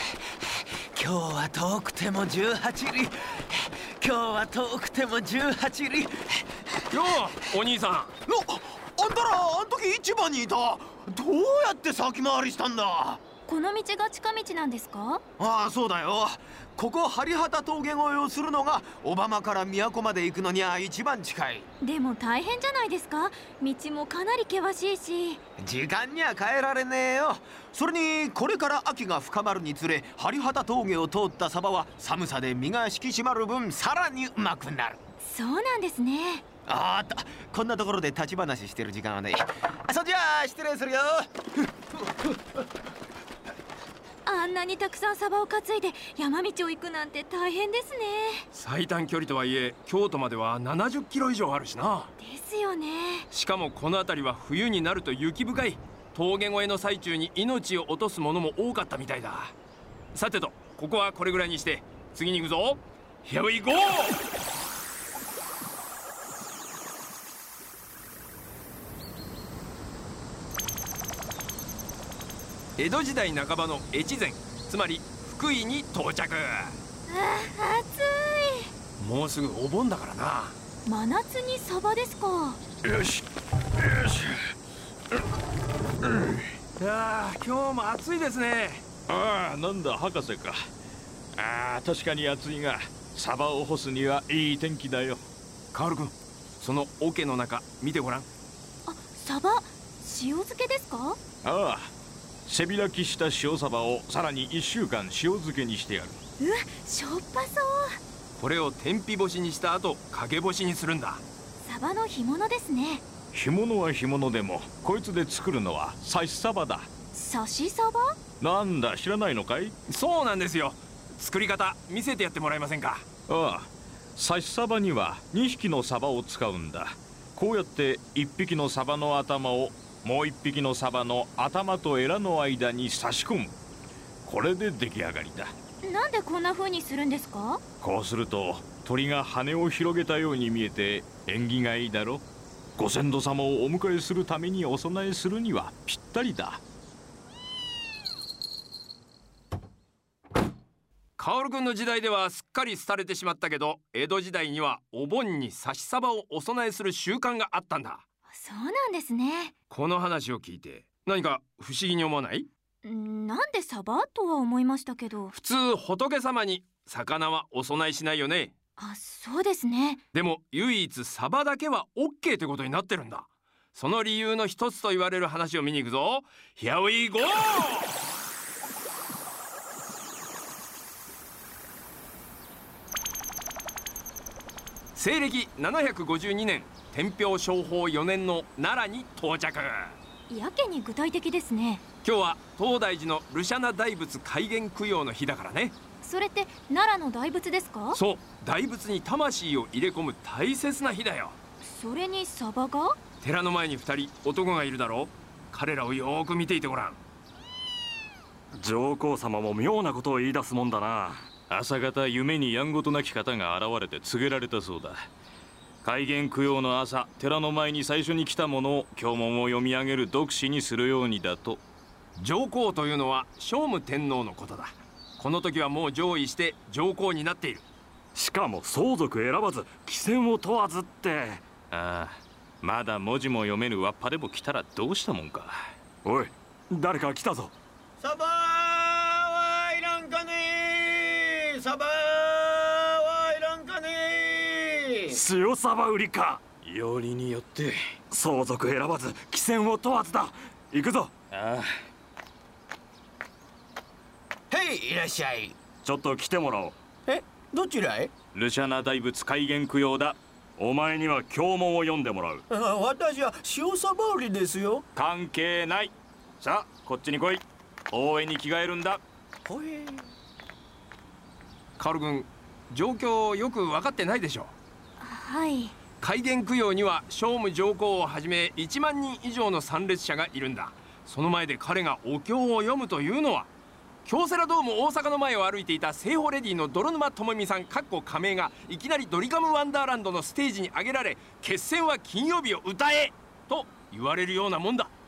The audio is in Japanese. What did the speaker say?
今日は遠くても18里今日は遠くても18里うようお兄さんのあんたらあん時市場にいたどうやって先回りしたんだこの道が近道なんですかああそうだよここ針畑峠越えをするのが小浜から都まで行くのには一番近いでも大変じゃないですか道もかなり険しいし時間には変えられねえよそれにこれから秋が深まるにつれ針畑峠を通ったサバは寒さで身が引き締まる分さらにうまくなるそうなんですねあったこんなところで立ち話してる時間はねえそんじゃあ失礼するよあんなにたくさんサバを担いで山道を行くなんて大変ですね最短距離とはいえ京都までは70キロ以上あるしなですよねしかもこの辺りは冬になると雪深い峠越えの最中に命を落とすものも多かったみたいださてとここはこれぐらいにして次に行くぞ Here we go! 江戸時代半ばの越前つまり福井に到着あ暑もうすぐお盆だからない真夏にサバですかあー今日も暑いですねああなんだ博士かああ確かに暑いがサバを干すにはいい天気だよカール君その桶の中見てごらんあサバ塩漬けですかああ背開きした塩サバをさらに1週間塩漬けにしてやるうわしょっぱそうこれを天日干しにした後陰干しにするんだサバの干物ですね干物は干物でもこいつで作るのは刺しサバだ刺しサバなんだ知らないのかいそうなんですよ作り方見せてやってもらえませんかああ刺しサバには2匹のサバを使うんだこうやって1匹のサバの頭をもう1匹のサバの頭とエラの間に差し込むこれで出来上がりだなんでこんな風にするんですかこうすると鳥が羽を広げたように見えて縁起がいいだろご先祖様をお迎えするためにお供えするにはぴったりだカオル君の時代ではすっかり廃れてしまったけど江戸時代にはお盆に刺しサバをお供えする習慣があったんだそうなんですねこの話を聞いて何か不思議に思わないんなんでサバとは思いましたけど普通仏様に魚はお供えしないよねあそうですねでも唯一サバだけは OK ってことになってるんだその理由の一つと言われる話を見に行くぞ Here we go! 西暦752年天平商法4年の奈良に到着やけに具体的ですね今日は東大寺のルシャナ大仏開元供養の日だからねそれって奈良の大仏ですかそう大仏に魂を入れ込む大切な日だよそれにサバが寺の前に2人男がいるだろう彼らをよーく見ていてごらん上皇様も妙なことを言い出すもんだな朝方夢にやんごとなき方が現れて告げられたそうだ開元供養の朝寺の前に最初に来たものを経文を読み上げる読師にするようにだと上皇というのは聖武天皇のことだこの時はもう上位して上皇になっているしかも相続選ばず貴賤を問わずってああまだ文字も読めぬわっぱでも来たらどうしたもんかおい誰か来たぞサバはいらんかねサバはいらんかね塩サバ売りかよりによって相続選ばず貴賤を問わずだ行くぞああへいいらっしゃいちょっと来てもらおうえどちらへルシャナ大仏開元供養だお前には経文を読んでもらうあ私は塩サバ売りですよ関係ないさあこっちに来い応援に着替えるんだほえカオル君状況をよく分かってないでしょはい開元供養には聖武上皇をはじめ1万人以上の参列者がいるんだその前で彼がお経を読むというのは京セラドーム大阪の前を歩いていた西宝レディの泥沼智美さんかっこ仮名がいきなりドリカムワンダーランドのステージに上げられ決戦は金曜日を歌えと言われるようなもんだ